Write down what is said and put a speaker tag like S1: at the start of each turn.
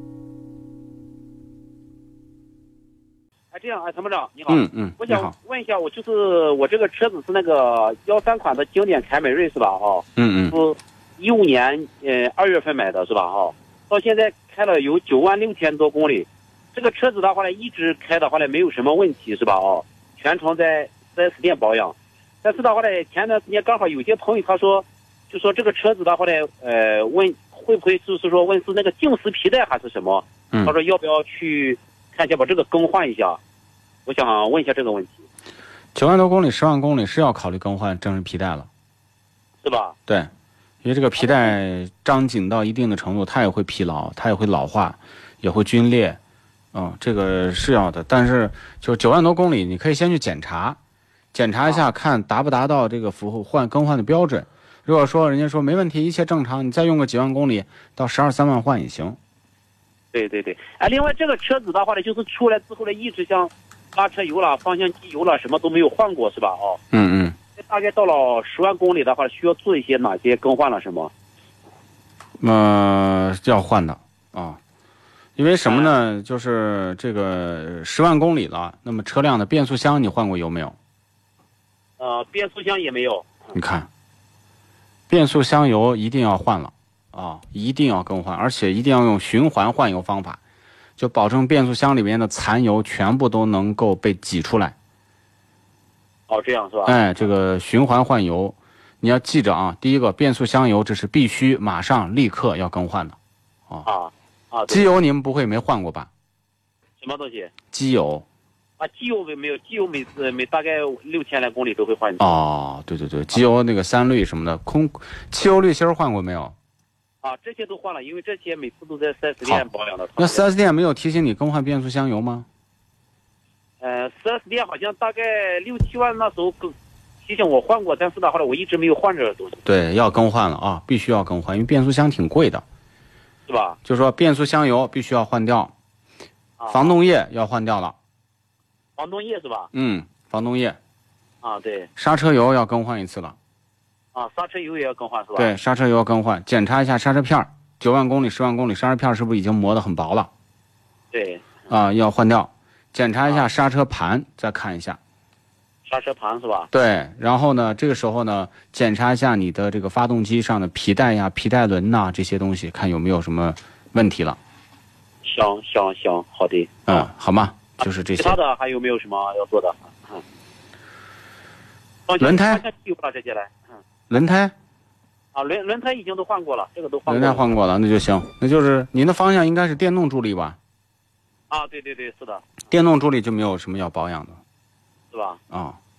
S1: 哎，这样，哎，参谋长，你好，
S2: 嗯嗯，
S1: 我
S2: 你好
S1: 想，问一下，我就是我这个车子是那个幺三款的经典凯美瑞是吧？哦哈、
S2: 嗯嗯，
S1: 是一五年呃二月份买的是吧？哈、到现在开了有九万六千多公里，这个车子的话呢，一直开的话呢没有什么问题是吧？哦，全程在4 S 店保养，但是的话呢，前段时间刚好有些朋友他说，就说这个车子的话呢，呃，问会不会就是说问是那个定时皮带还是什么？
S2: 嗯
S1: 他说要不要去看一下把这个更换一下？我想问一下这个问题，
S2: 九万多公里、十万公里是要考虑更换正时皮带了，
S1: 是吧？
S2: 对，因为这个皮带张紧到一定的程度，它也会疲劳，它也会老化，也会皲裂，嗯，这个是要的。但是就九万多公里，你可以先去检查，检查一下看达不达到这个服务换更换的标准。如果说人家说没问题，一切正常，你再用个几万公里到十二三万换也行。
S1: 对对对，哎，另外这个车子的话呢，就是出来之后呢，一直像拉车油了、方向机油了，什么都没有换过，是吧？哦，
S2: 嗯嗯。
S1: 大概到了十万公里的话，需要做一些哪些更换了什么？
S2: 呃，要换的啊，因为什么呢？就是这个十万公里了，那么车辆的变速箱你换过油没有？
S1: 呃，变速箱也没有。
S2: 你看，变速箱油一定要换了啊，一定要更换，而且一定要用循环换油方法，就保证变速箱里面的残油全部都能够被挤出来。
S1: 哦，这样是吧？
S2: 哎，这个循环换油，你要记着啊，第一个变速箱油这是必须马上立刻要更换的，
S1: 啊啊，对
S2: 机油你们不会没换过吧？
S1: 什么东西？
S2: 机油。
S1: 啊，机油没没有，机油每次每大概六千来公里都会换一次。
S2: 哦，对对对，机油那个三滤什么的，空汽油滤芯儿换过没有？
S1: 啊，这些都换了，因为这些每次都在四 S 店保养的。
S2: 那 4S 店没有提醒你更换变速箱油吗？
S1: 呃，四 S 店好像大概六七万那时候更提醒我换过，但是的话呢，我一直没有换这个东西，
S2: 对，要更换了啊，必须要更换，因为变速箱挺贵的，
S1: 是吧？
S2: 就说变速箱油必须要换掉，
S1: 啊，
S2: 防冻液要换掉了，
S1: 防冻液是吧？
S2: 嗯，防冻液，
S1: 啊，对，
S2: 刹车油要更换一次了，
S1: 啊，刹车油也要更换是吧？，
S2: 对，刹车油要更换，检查一下刹车片儿，九万公里、十万公里，刹车片儿是不是已经磨得很薄了
S1: 对，
S2: 啊、要换掉，检查一下刹车盘，再看一下。
S1: 刹车盘是吧？
S2: 对，然后呢，这个时候呢，检查一下你的这个发动机上的皮带呀、皮带轮呐、这些东西，看有没有什么问题了。
S1: 行行行，好的。
S2: 嗯，好吗？就是这
S1: 其
S2: 些
S1: 他。的还有没有什么要做的？嗯，方向
S2: 轮胎
S1: 方向机油了这些嘞。嗯，
S2: 轮胎，
S1: 啊，轮轮胎已经都换过了，这个都换
S2: 轮
S1: 过
S2: 胎
S1: 了。
S2: 换过了，那就行。那就是您的方向应该是电动助力吧？
S1: 啊，对对对，是的，
S2: 电动助力就没有什么要保养的
S1: 是吧？
S2: 啊、